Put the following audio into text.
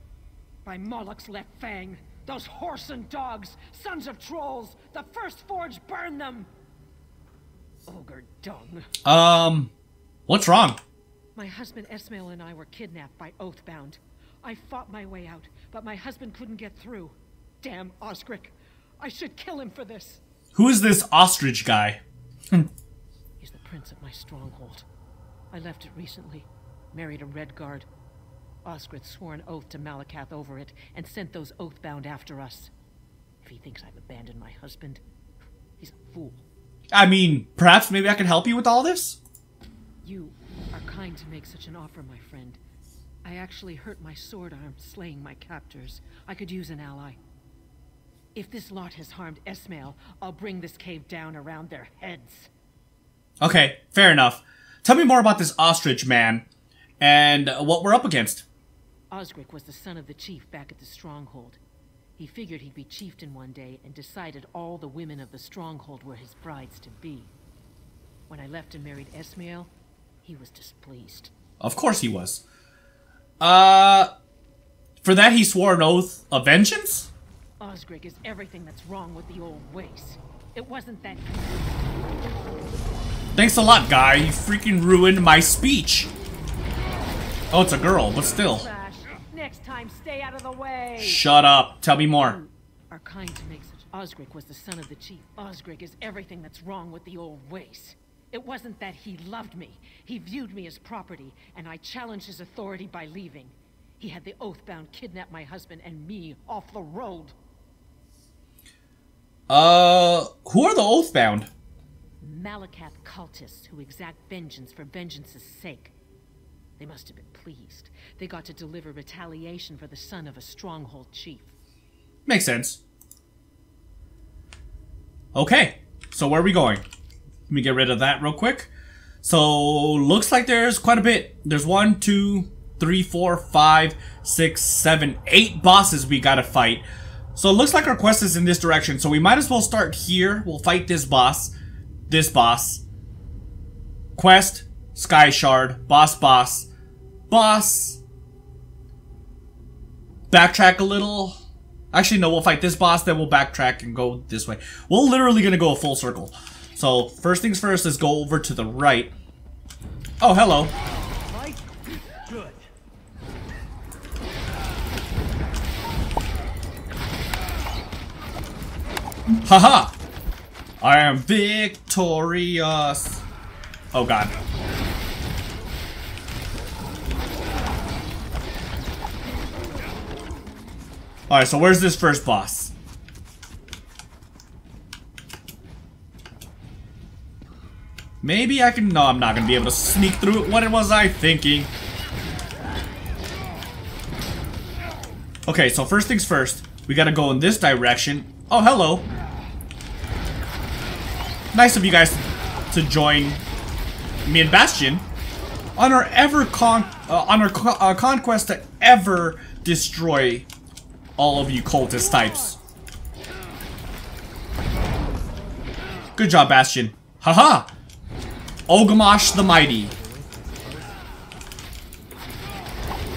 by Moloch's left fang. Those horse and dogs, sons of trolls, the first forge burned them! Ogre dung. Um, what's wrong? My husband Esmail and I were kidnapped by Oathbound. I fought my way out, but my husband couldn't get through. Damn Osric. I should kill him for this. Who is this ostrich guy? He's the prince of my stronghold. I left it recently, married a Redguard. Osgrid swore an oath to Malacath over it and sent those Oathbound after us. If he thinks I've abandoned my husband, he's a fool. I mean, perhaps maybe I can help you with all this? You are kind to make such an offer, my friend. I actually hurt my sword arm slaying my captors. I could use an ally. If this lot has harmed Esmail, I'll bring this cave down around their heads. Okay, fair enough. Tell me more about this ostrich man and what we're up against. Osric was the son of the chief back at the stronghold. He figured he'd be chieftain one day and decided all the women of the stronghold were his brides to be. When I left and married Esmail, he was displeased. Of course he was. Uh, for that he swore an oath of vengeance? Osric is everything that's wrong with the old ways. It wasn't that... Thanks a lot, guy. You freaking ruined my speech. Oh, it's a girl, but still. Trash. Next time, stay out of the way. Shut up. Tell me more. Are kind to make such... Osric was the son of the chief. Osric is everything that's wrong with the old ways. It wasn't that he loved me. He viewed me as property, and I challenged his authority by leaving. He had the Oathbound kidnap my husband and me off the road. Uh, who are the Oathbound? Malacath cultists who exact vengeance for vengeance's sake. They must have been pleased. They got to deliver retaliation for the son of a stronghold chief. Makes sense. Okay, so where are we going? Let me get rid of that real quick. So, looks like there's quite a bit. There's one, two, three, four, five, six, seven, eight bosses we gotta fight. So it looks like our quest is in this direction, so we might as well start here. We'll fight this boss, this boss, quest, sky shard, boss boss, boss, backtrack a little. Actually, no, we'll fight this boss, then we'll backtrack and go this way. We're literally gonna go a full circle. So, first things first, let's go over to the right. Oh, hello. Haha! I am victorious. Oh god. Alright, so where's this first boss? Maybe I can... No, I'm not gonna be able to sneak through it. What was I thinking? Okay, so first things first. We gotta go in this direction. Oh, hello. Nice of you guys to join me and Bastion on our ever con uh, on our co uh, conquest to ever destroy all of you cultist types. Good job, Bastion. Haha! Ogamash the Mighty.